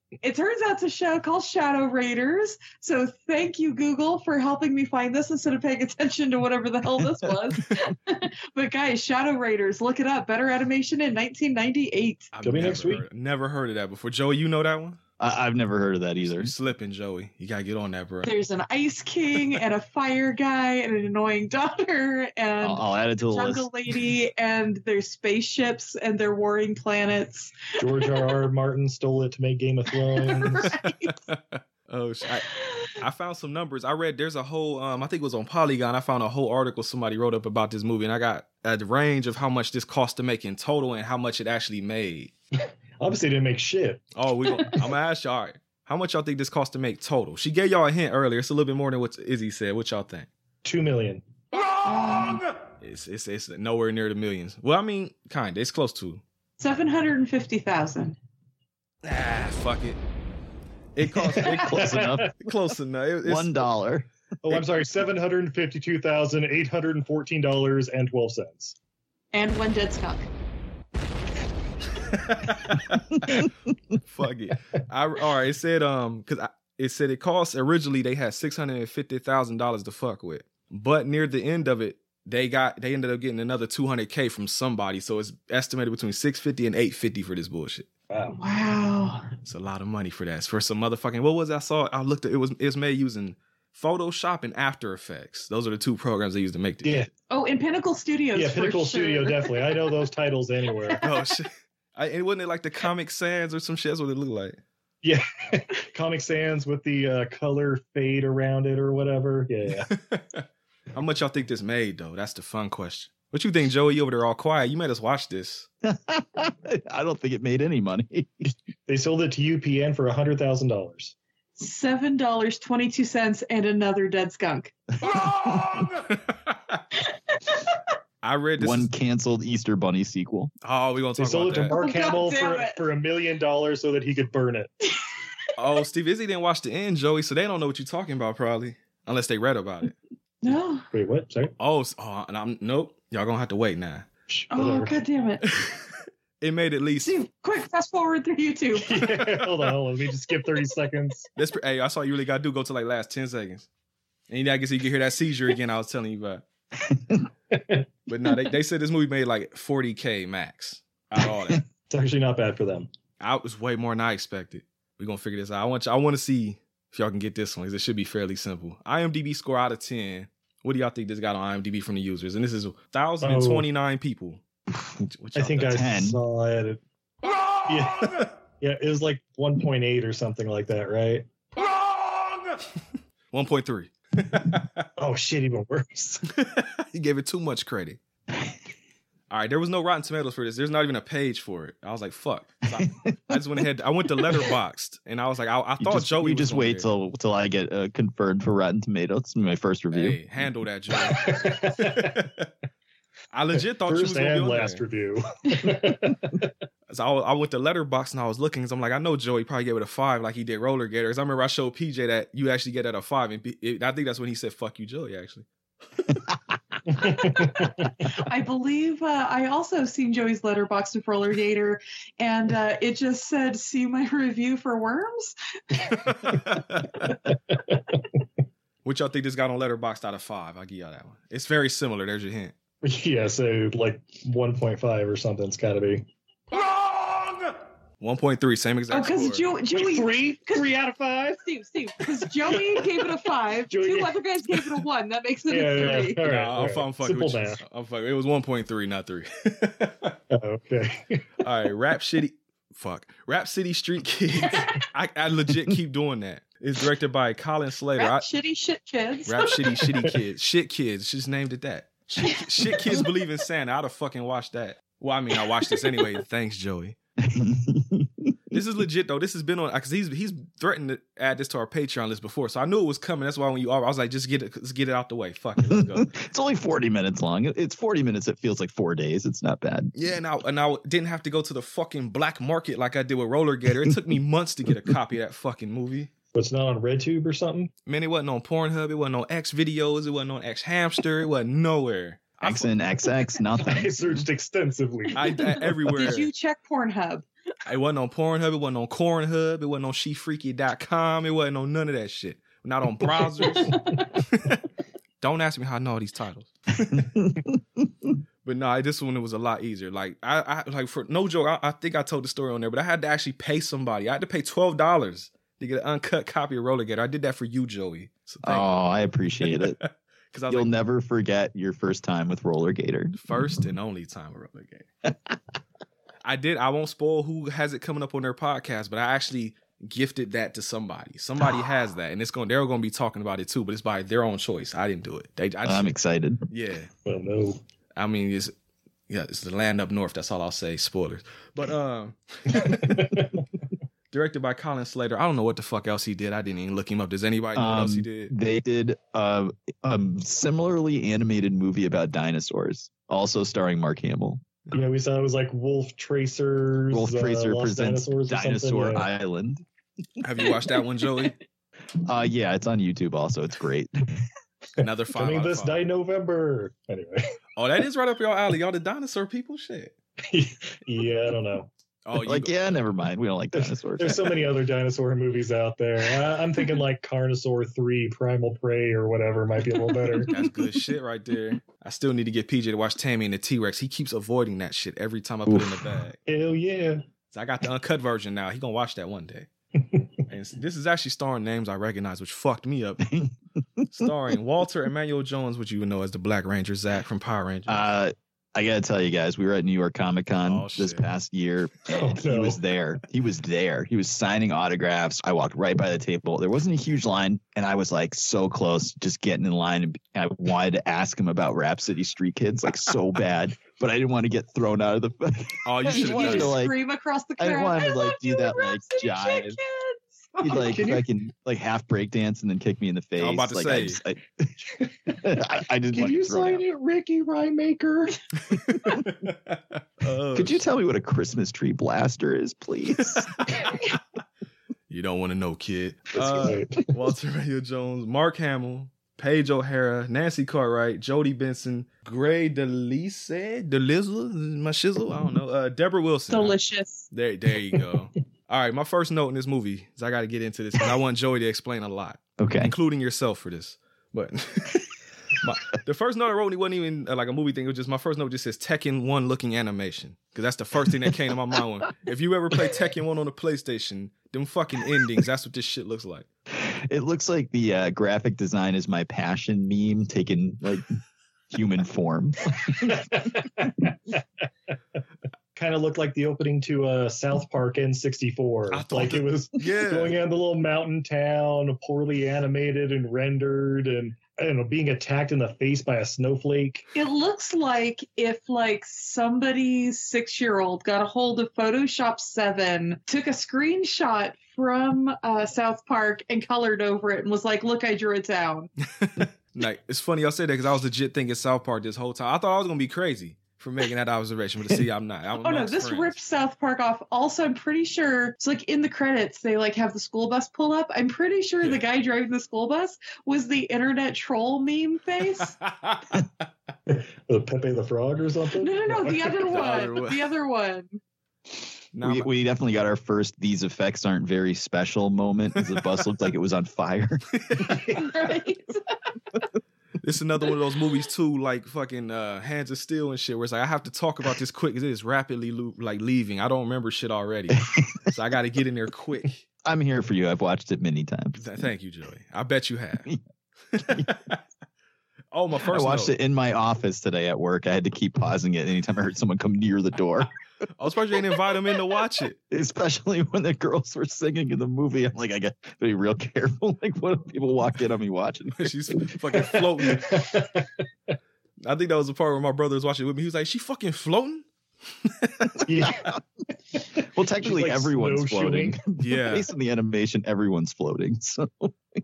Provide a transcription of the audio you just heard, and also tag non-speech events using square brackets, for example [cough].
It turns out it's a show called Shadow Raiders. So thank you, Google, for helping me find this instead of paying attention to whatever the hell this [laughs] was. [laughs] but guys, Shadow Raiders, look it up. Better animation in 1998. I've Till me never next week. heard- never heard of that before. Joey, you know that one? I, I've never heard of that either. You slipping, Joey. You gotta get on that, bro. There's an ice king and a fire guy and an annoying daughter and I'll, I'll add it to the list. jungle lady and their spaceships and their warring [laughs] planets. George R. R. Martin stole it to make [laughs] Game of Thrones. oh, sh- I, I found some numbers. I read there's a whole, um, I think it was on Polygon. I found a whole article somebody wrote up about this movie, and I got a range of how much this cost to make in total and how much it actually made. Obviously, didn't make shit. Oh, we gonna, [laughs] I'm gonna ask y'all, all right, how much y'all think this cost to make total? She gave y'all a hint earlier. It's a little bit more than what Izzy said. What y'all think? Two million. It's it's it's nowhere near the millions. Well, I mean, kind of. It's close to. 750,000. Ah, fuck it. It cost [laughs] it, Close enough. close enough. It- it's- One dollar. [laughs] [laughs] Oh, I'm sorry. Seven hundred fifty-two thousand eight hundred fourteen dollars and twelve cents. And one dead skunk. Fuck it. I all right. It said um because it said it cost originally they had six hundred and fifty thousand dollars to fuck with, but near the end of it they got they ended up getting another two hundred k from somebody. So it's estimated between six fifty and eight fifty for this bullshit. Wow. Wow. It's a lot of money for that. It's for some motherfucking what was it I saw? I looked at it was it was made using Photoshop and After Effects. Those are the two programs they use to make this. Yeah. shit. Oh, in Pinnacle Studios. Yeah, for Pinnacle sure. [laughs] Studio definitely. I know those titles anywhere. Oh shit. I, and wasn't it like the Comic Sans or some shit? That's what it looked like. Yeah, [laughs] Comic Sans with the uh, color fade around it or whatever. Yeah, [laughs] How much y'all think this made though? That's the fun question. What you think, Joey? You over there all quiet? You made us watch this. [laughs] I don't think it made any money. they sold it to UPN for a hundred thousand dollars. Seven dollars twenty two cents and another dead skunk. I read this. One One. canceled Easter Bunny sequel. Oh, we gonna They talk sold about it to that. Mark Oh, God Hamill damn for, it. for a million dollars so that he could burn it. Oh, Steve Izzy didn't watch the end, Joey, so they don't know what you're talking about, probably, unless they read about it. No. Wait, what? Sorry. Oh, s- oh and I'm nope. Y'all gonna have to wait now. [laughs] Shh, Oh whatever. god damn it. it made at least. Dude, quick, fast forward [laughs] through YouTube. [laughs] Yeah, hold on, hold on. Let me just skip thirty seconds. That's, pre- hey, I saw you really gotta do go to like last ten seconds, and I guess you can hear that seizure again. I was telling you [laughs] about. but no, they, they said this movie made like 40k max out of all that. It's actually not bad for them. I was way more than I expected. We're gonna figure this out. I want you, I want to see if y'all can get this one because it should be fairly simple. IMDb score out of ten. What do y'all think this got on IMDb from the users? And this is thousand and twenty nine people. [laughs] What Oh. I y'all think I 10. saw it. Yeah, yeah, it was like one point eight or something like that, right? [laughs] one point three. Oh shit, even [laughs] worse. [laughs] he gave it too much credit. [laughs] All right, there was no Rotten Tomatoes for this. There's not even a page for it. I was like, fuck. So I, I just went ahead. I went to Letterboxed, and I was like, I, I You thought just, Joey. you was just gonna wait get it. till till I get uh, confirmed for Rotten Tomatoes. It's my first review. Hey, handle that, Joey. I legit thought you was First gonna be and on last there. review. [laughs] So I, I went to Letterbox and I was looking. 'cause I'm like, I know Joey probably gave it a five, like he did Roller Gators. I remember I showed PJ that you actually get at a five, and P- it, I think that's when he said, "Fuck you, [laughs] Joey." Actually, I believe uh, I also have seen Joey's letterbox to Roller Gator, and uh, it just said, "See my review for Worms." what y'all think this got on Letterbox out of five? I'll give y'all that one. It's very similar. There's your hint. yeah, so like one point five or something. It's got to be One point three, same Oh, exact. because score. Joey, Joey, three, three out of five. [laughs] Steve, Steve, because Joey gave it a [laughs] five. Joey- Two other guys gave it a one. That makes Yeah, it a yeah, three. yeah. All right, Nah, all I'm, right. I'm fucking Simple with you. math. I'm fucking. It was one point three, not three. Oh, okay. All right, Rap City. Fuck. Rap City Street Kids. I, I legit keep doing that. It's directed by Colin Slater. Rap I, shitty shit kids. rap Shitty [laughs] Shitty Kids. Shit Kids. She just named it that. Shit, shit Kids Believe in Santa. I'd have fucking watched that. Well, I mean, I watched this anyway. [laughs] Thanks, Joey. This is legit, though. This has been on, because he's, he's threatened to add this to our Patreon list before. So I knew it was coming. That's why when you are, I was like, just get it, let's get it out the way. Fuck it. Let's go. [laughs] it's only 40 minutes long. It- It's 40 minutes. It feels like four days. It's not bad. Yeah, and I, and I didn't have to go to the fucking black market like I did with Roller Gator. It took me months to get a copy of that fucking movie. But it's not on RedTube or something. [laughs] Man, it wasn't on Pornhub. It wasn't on X videos. It wasn't on X Hamster. It wasn't nowhere. I, X [laughs] and XX, I nothing. searched extensively. I, I- everywhere. Did you check Pornhub? It wasn't on Pornhub. It wasn't on Cornhub. It wasn't on SheFreaky.com. It wasn't on none of that shit. Not on browsers. [laughs] Don't ask me how I know all these titles. but nah, this one it was a lot easier. Like I, I like for no joke, I, I think I told the story on there, but I had to actually pay somebody. I had to pay twelve dollars to get an uncut copy of Roller Gator. I did that for you, Joey. So [laughs] Oh, thank I appreciate it. [laughs] because I was You'll like, never forget your first time with Roller Gator. first and only time around the game. [laughs] I did. I won't spoil who has it coming up on their podcast, but I actually gifted that to somebody. [gasps] Somebody has that, and it's going. to They're going to be talking about it too, but it's by their own choice. I didn't do it. They, I just, I'm excited. yeah. Oh no. [laughs] I mean, it's yeah, it's the land up north. That's all I'll say. Spoilers, but um. Directed by Colin Slater. I don't know what the fuck else he did. I didn't even look him up. Does anybody know what else he Um, did? They did a um, similarly animated movie about dinosaurs, also starring Mark Hamill. Yeah, we saw it was like Wolf Tracers. Wolf uh, Tracer Lost presents Dinosaurs or something, Dinosaur yeah. Island. Have you watched that one, Joey? Uh, yeah, it's on YouTube. Also, it's great. Another five. Coming out of this five. day November. Anyway, [laughs] Oh, that is right up your alley. Y'all the dinosaur people. Shit. yeah, I don't know. Oh, like, yeah, never mind. We don't like dinosaurs. There's so [laughs] many other dinosaur movies out there. I, I'm thinking like Carnosaur 3, Primal Prey, or whatever might be a little better. That's [laughs] good shit right there. I still need to get PJ to watch Tammy and the T Rex. He keeps avoiding that shit every time I put it in the Oof. bag. Hell yeah. So I got the uncut version now. He gonna watch that one day. And s- this is actually starring names I recognize, which fucked me up. starring Walter Emmanuel Jones, which you would know as the Black Ranger Zach from Power Rangers. Uh, I gotta tell you guys, we were at New York Comic Con Oh, this shit. past year. [laughs] Oh, and He no. was there. He was there. He was signing autographs. I walked right by the table. There wasn't a huge line, and I was like so close, just getting in line. And I wanted to ask him about Rhapsody Street Kids, like so bad, but I didn't want to get thrown out of the. [laughs] Oh, you I should just you have wanted done to, just it. like- scream across the I crowd. wanted to, like, love do you, that, like, Rhapsody Chick jive. Kids!" [laughs] He'd like Oh, Can you- [laughs] fucking like half break dance and then kick me in the face. I'm about to like, say. I, just, I, I, [laughs] I didn't. Can want to you get thrown out. sign it, Ricky [laughs] Rymaker? Oh, [laughs] Could you tell me what a Christmas tree blaster [laughs] is, please? You don't want to know, kid. Uh, [laughs] Walter Mayo Jones, Mark Hamill, Paige O'Hara, Nancy Cartwright, Jodie Benson, Gray DeLise, DeLizzle, my shizzle, I don't know. Uh, Deborah Wilson. Delicious. There, there you go. All right, my first note in this movie is I got to get into this because I want Joey to explain a lot, okay. including yourself for this. But [laughs] my, the first note I wrote it wasn't even uh, like a movie thing. It was just my first note just says Tekken One looking animation because that's the first thing that came to my mind. [laughs] When, if you ever play Tekken One on the PlayStation, them fucking endings. That's what this shit looks [laughs] like. It looks like the uh, graphic design is my passion meme taken like [laughs] human form. kind of looked like the opening to uh, South Park N64. I thought Like that- it was Yeah. going on the little mountain town, poorly animated and rendered, and I don't know, being attacked in the face by a snowflake. It looks like if like somebody's six year old got a hold of Photoshop Seven, took a screenshot from uh, South Park and colored over it, and was like, "Look, I drew a town." Like it's funny I say that because I was legit thinking South Park this whole time. I thought I was gonna be crazy for making that observation, but see, I'm not. I'm Oh no, amongst this friends. [laughs] ripped South Park off. Also, I'm pretty sure it's like in the credits they like have the school bus pull up. I'm pretty sure Yeah. the guy driving the school bus was the internet troll meme [laughs] face. The Pepe the Frog or something? no, no, [laughs] no, the other other one, one. the other one. Now we, I'm- we definitely got our first "these effects aren't very special" moment. 'cause The bus looked like it was on fire. [laughs] Right? It's another one of those [laughs] movies too, like fucking uh, Hands of Steel and shit, where it's like I have to talk about this quick. 'cause It is rapidly lo- like leaving. I don't remember shit [laughs] already, so I got to get in there quick. I'm here for you. I've watched it many times. Th- thank you, Joey. I bet you have. [laughs] oh, my I first. watched note. it in my office today at work. I had to keep pausing it anytime I heard someone come near [laughs] the door, I was surprised you Oh, didn't invite him in to watch it. [laughs] especially when the girls were singing in the movie. I'm like, I got to be real careful. [laughs] Like, what if people walk in on me watching? She's fucking floating. I think that was the part where my brother was watching it with me. He was like, "She fucking [laughs] floating." [laughs] yeah. Well, technically, like everyone's floating. snowshoeing. Yeah. Based on [laughs] the animation, everyone's floating. So All